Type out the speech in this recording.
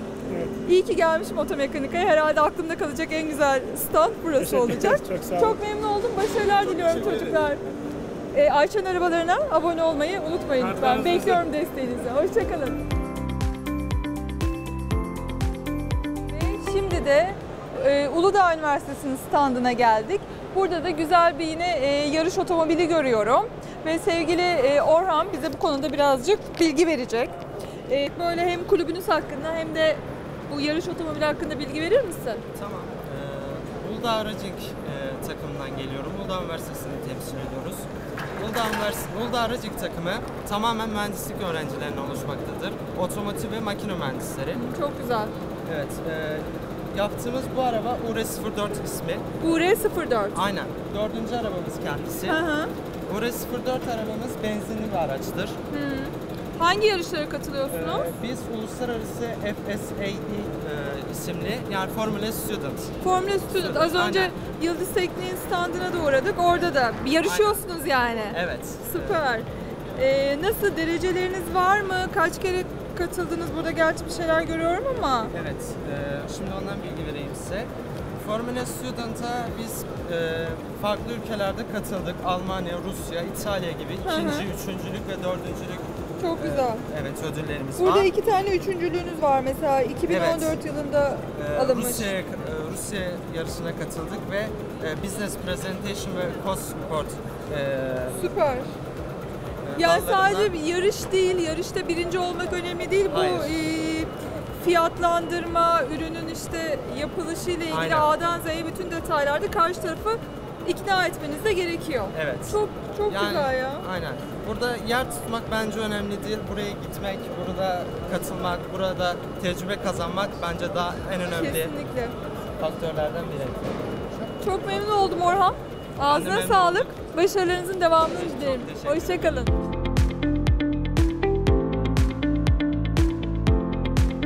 Evet. İyi ki gelmişim otomekanikaya. Herhalde aklımda kalacak en güzel stand burası olacak. çok sağ olun. Çok memnun oldum. Başarılar diliyorum çocuklar. E, Ayça'nın arabalarına abone olmayı unutmayın lütfen. Bekliyorum desteğinizi. Hoşçakalın. Ve Şimdi de e, Uludağ Üniversitesi'nin standına geldik. Burada da güzel bir yine e, yarış otomobili görüyorum. Ve sevgili e, Orhan bize bu konuda birazcık bilgi verecek. E, böyle hem kulübünüz hakkında hem de bu yarış otomobili hakkında bilgi verir misin? Tamam. Ee, Uludağ Aracık e, takımından geliyorum. Uludağ Üniversitesi'ni temsil ediyoruz. Uludağ, Üniversitesi, Uludağ Aracık takımı tamamen mühendislik öğrencilerinden oluşmaktadır. Otomotiv ve makine mühendisleri. Çok güzel. Evet. e, yaptığımız bu araba UR04 ismi. UR04. Aynen. Dördüncü arabamız kendisi. Hı hı. UR04 arabamız benzinli bir araçtır. Hangi yarışlara katılıyorsunuz? Ee, biz uluslararası FSAE e, isimli yani Formula Student. Formula Student. Az önce Aynen. Yıldız Tekniğin standına da uğradık. Orada da yarışıyorsunuz yani. Evet. Süper. Ee, nasıl dereceleriniz var mı? Kaç kere katıldınız? Burada gerçi bir şeyler görüyorum ama. Evet, e, şimdi ondan bilgi vereyim size. Formula Student'a biz e, farklı ülkelerde katıldık. Almanya, Rusya, İtalya gibi ikinci, üçüncülük ve dördüncülük Çok güzel. evet ödüllerimiz Burada var. iki tane üçüncülüğünüz var mesela 2014 Evet. yılında E, alınmış. Rusya, Rusya yarışına katıldık ve e, Business Presentation ve Cost Support e, Süper. Yani sadece bir yarış değil, yarışta birinci olmak önemli değil. Bu e, fiyatlandırma, ürünün işte yapılışıyla ilgili Aynen. A'dan Z'ye bütün detaylarda karşı tarafı ikna etmeniz de gerekiyor. Evet. Çok çok Yani, güzel ya. Aynen. Burada yer tutmak bence önemli değil. Buraya gitmek, burada katılmak, burada tecrübe kazanmak bence daha en önemli Kesinlikle. faktörlerden biri. Çok memnun oldum Orhan. Ağzına sağlık. Başarılarınızın devamını dilerim. Hoşçakalın.